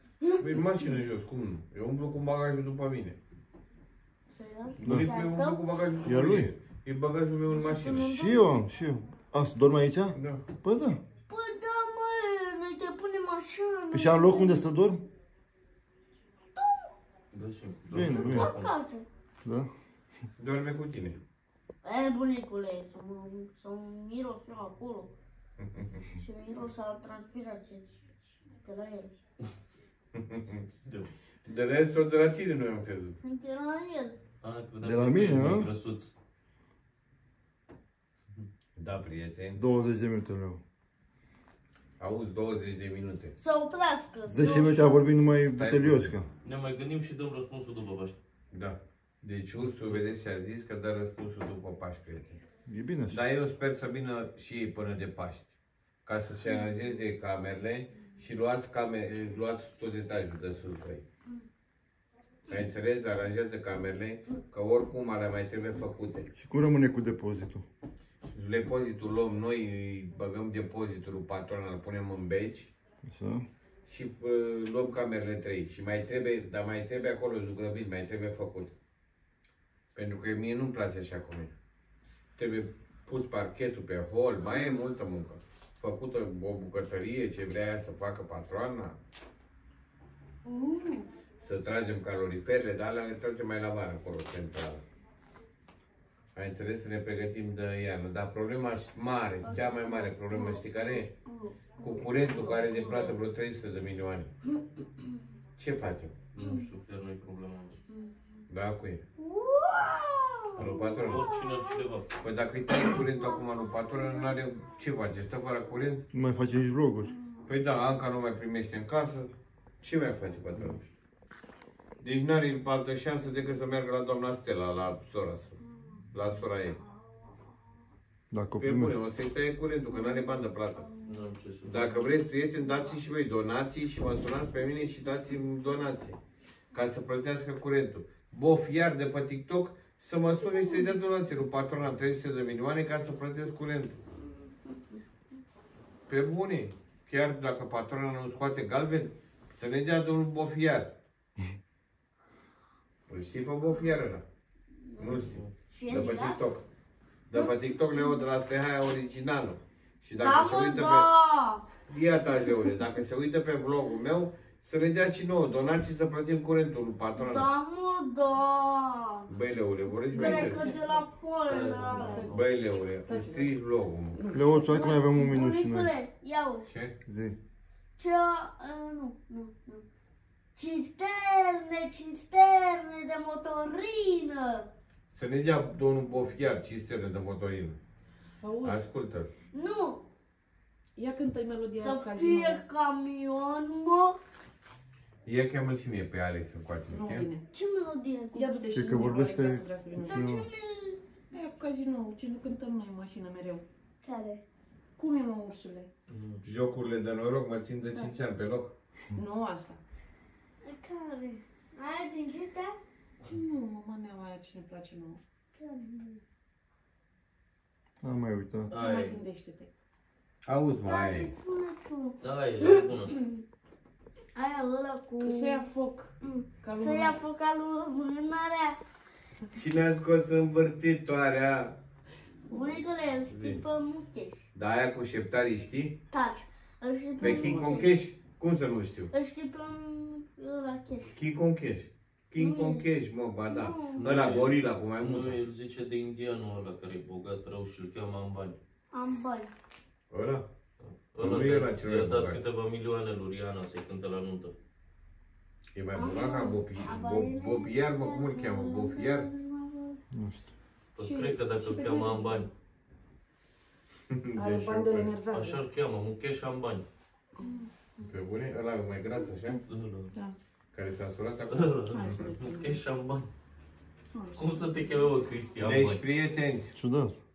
Păi în mașină jos, cum nu? Eu umblu cu bagajul după mine. Serios? Bunicul meu Chiar umblu tău? cu bagajul după E lui. mine. E bagajul meu în mașină. Și eu am, și eu. A, să dorm aici? Da. Păi da. Păi da, mă, noi te punem așa. Păi și am loc unde să dorm? Da, și Bine, dorm bine. acum. Acasă. Da? Dorme cu tine. E, bunicule, să mă, să mă miros eu acolo. Și miros a transpirație de la el. Da. De la el sau de la tine, nu am crezut. De la el. A, credeam De că la tu mine, ești mai a? grăsuț. Da, prieteni. 20 de minute meu. Auzi 20 de minute. Să oprească. 10 minute a vorbit numai Butelioșca. Ne mai gândim și dăm răspunsul după Paște. Da. Deci ursul, vedeți, și-a zis că dă răspunsul după Paști, prieteni. E bine așa. Dar eu sper să vină și ei până de Paști. Ca să se aranjeze camerele și luați, camere, luați tot etajul de sus, băi. Ai înțeles? Aranjează camerele, că oricum alea mai trebuie făcute. Și cum rămâne cu depozitul? Depozitul luăm noi, îi băgăm depozitul lui patron, îl punem în beci Așa? și uh, luăm camerele 3. Și mai trebuie, dar mai trebuie acolo zugrăvit, mai trebuie făcut. Pentru că mie nu-mi place așa cum e. Trebuie pus parchetul pe hol, mai e multă muncă. Făcută o bucătărie, ce vrea ea să facă patroana, Mm. să tragem caloriferele, dar alea le tragem mai la vară acolo, central. Ai înțeles? Să ne pregătim de iarnă. Dar problema mare, cea mai mare problemă, știi care e? Cu curentul care e de plată vreo 300 de milioane. Ce facem? Nu știu, chiar nu e problema. Da, cu el. Wow! Lui patron. Oricine altcineva. Păi dacă îi tai curentul acum lui patron, nu are ce face? Stă fără curent? Nu mai face nici vloguri. Păi da, Anca nu mai primește în casă. Ce mai face patronul? Deci n-are altă șansă decât să meargă la doamna Stella, la sora sa. La sora ei. Dacă o Pe bune, primești. o să-i taie curentul, că n-are bani de plată. Nu am ce să Dacă vreți, prieteni, dați și voi donații și mă sunați pe mine și dați-mi donații. Ca să plătească curentul. Bof, iar de pe TikTok, să mă sune și să-i dea donații lui patrona 300 de milioane ca să plătesc curentul. Pe bune. Chiar dacă patrona nu scoate galben, să ne dea domnul Bofiar. Îl știi pe Bofiar ăla? Nu știu. Și e De pe din TikTok. De pe TikTok le de la Strehaia originală. Și dacă Da, se mă, uită pe... da! Iată, Leule, dacă se uită pe vlogul meu, să ne dea și nouă donații să plătim curentul lui patron. Da, mă, da! Băi, Leule, vorbești Cred mai că încet. de la Polna. Băi, Leule, îmi strici vlogul, mă. Leoțu, hai că mai avem un minut și noi. Bunicule, ia uzi. Ce? Zi. Ce... Uh, nu, nu, nu. Cisterne, cisterne de motorină. Să ne dea domnul Bofiar cisterne de motorină. Auzi, Ascultă. Nu, ia cântă melodia să Casino. fie camion, mă. Ia cheamă și mie pe Alex încoace, Nu știi? vine. Ce melodie? Ia du-te și Cred că zi-mi, vorbește- Alex, dacă vrea să vină. Dar Nu. ce mel... Aia cu casino, ce nu cântăm noi în mașină mereu. Care? Cum e, mă, ursule? Jocurile de noroc mă țin de 5 ani pe loc. Nu asta. Care? Aia din cidea? Nu, maneaua aia ce ne place nouă. Am mai uitat. Nu mai Aia e. gândește-te. Auzi, mă, aia Tati, e. spune tu. Da, e bună. Aia ăla cu... Că să ia foc. Ca Să lumea. ia focalul vânarea. Cine a scos învârtitoarea? Bunicule, îl știi pe Mucheș. Da, aia cu șeptarii, știi? Taci. Îl știi pe Pe King Mucheș. Kong Cash? Cum să nu știu? Îl știi pe ăla Cheș. King Kong Cash. King Nu. Kong Cash, mă, ba da. Nu. Ăla gorila cu mai Nu, mult. el zice de indianul ăla care e bogat rău și îl cheamă Ambani. Am bani. Ăla? Ăla Nu era cel mai i-a dat bogat. câteva milioane lui Rihanna să-i cânte la nuntă. E mai bogat ca Bopi. Bo- Bopiar, mă, cum îl cheamă? Bofiar? Nu știu. Păi Și- cred că dacă și îl pe cheamă mine. Ambani. Are Deci, bani de bă, Așa enervează. îl cheamă, Mukesh Ambani. Pe bune? Ăla e mai gras așa? Da. Care s-a surat acum? Hai să vedem. Mukesh Ambani. Hai să Cum să te cheamă, bă, Cristi Deci, Ambani? prieteni, Ciudat.